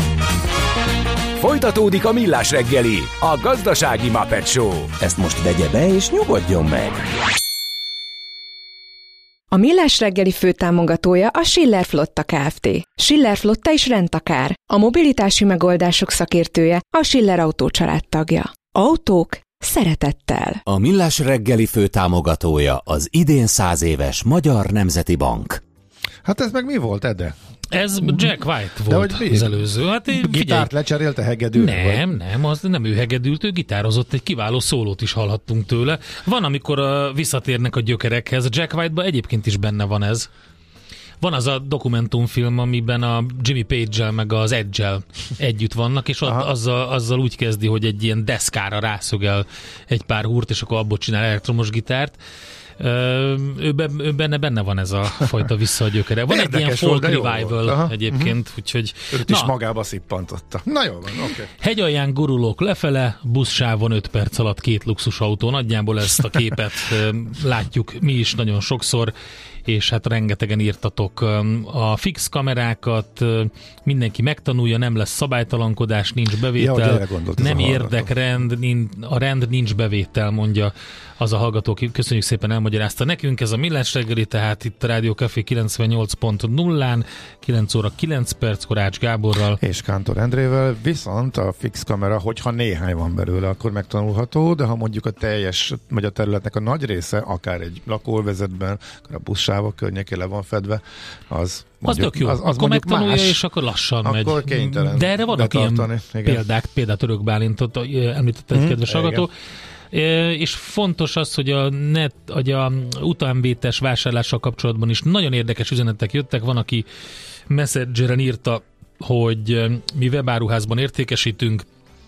Folytatódik a Millás reggeli, a gazdasági Muppet Show. Ezt most vegye be és nyugodjon meg! A Millás reggeli főtámogatója a Schiller Flotta Kft. Schiller Flotta is rendtakár. A mobilitási megoldások szakértője a Schiller Autó tagja. Autók szeretettel. A Millás reggeli főtámogatója az idén száz éves Magyar Nemzeti Bank. Hát ez meg mi volt, Ede? Ez Jack White volt hogy az előző. Hát én, Gitárt figyelj, lecserélte hegedűre? nem, vagy? nem, az nem ő hegedült, ő gitározott, egy kiváló szólót is hallhattunk tőle. Van, amikor uh, visszatérnek a gyökerekhez. Jack White-ban egyébként is benne van ez. Van az a dokumentumfilm, amiben a Jimmy Page-el meg az edge együtt vannak, és ott azzal, azzal úgy kezdi, hogy egy ilyen deszkára rászögel egy pár húrt, és akkor abból csinál elektromos gitárt. Ö, ő, be, ő benne, benne van ez a fajta vissza a gyökere. Van egy ilyen volt, folk jó revival volt. Aha. egyébként, úgyhogy Őt is magába szippantotta. Na jó van, oké. Okay. Hegyalján gurulók lefele, buszsávon 5 perc alatt két luxusautó. Nagyjából ezt a képet látjuk mi is nagyon sokszor, és hát rengetegen írtatok. A fix kamerákat, mindenki megtanulja, nem lesz szabálytalankodás, nincs Ja, bevétel, ez nem érdekrend, nin- a rend nincs bevétel, mondja az a hallgató, köszönjük szépen elmagyarázta nekünk. Ez a Millás reggeli, tehát itt a Rádió Café 98.0-án, 9 óra 9 perc, Korács Gáborral. És Kántor Endrével, viszont a fix kamera, hogyha néhány van belőle, akkor megtanulható, de ha mondjuk a teljes, vagy a területnek a nagy része, akár egy lakóvezetben, akár a buszsávok környékén le van fedve, az Az mondjuk, tök jó. Az, az akkor megtanulja, más. és akkor lassan Akkor megy. kénytelen De erre vannak ilyen igen. példák, például Török Bálintot ö, említette egy Mhm, kedves hallgató. És fontos az, hogy a net, hogy a utánvétes vásárlással kapcsolatban is nagyon érdekes üzenetek jöttek. Van, aki Messengeren írta, hogy mi webáruházban értékesítünk,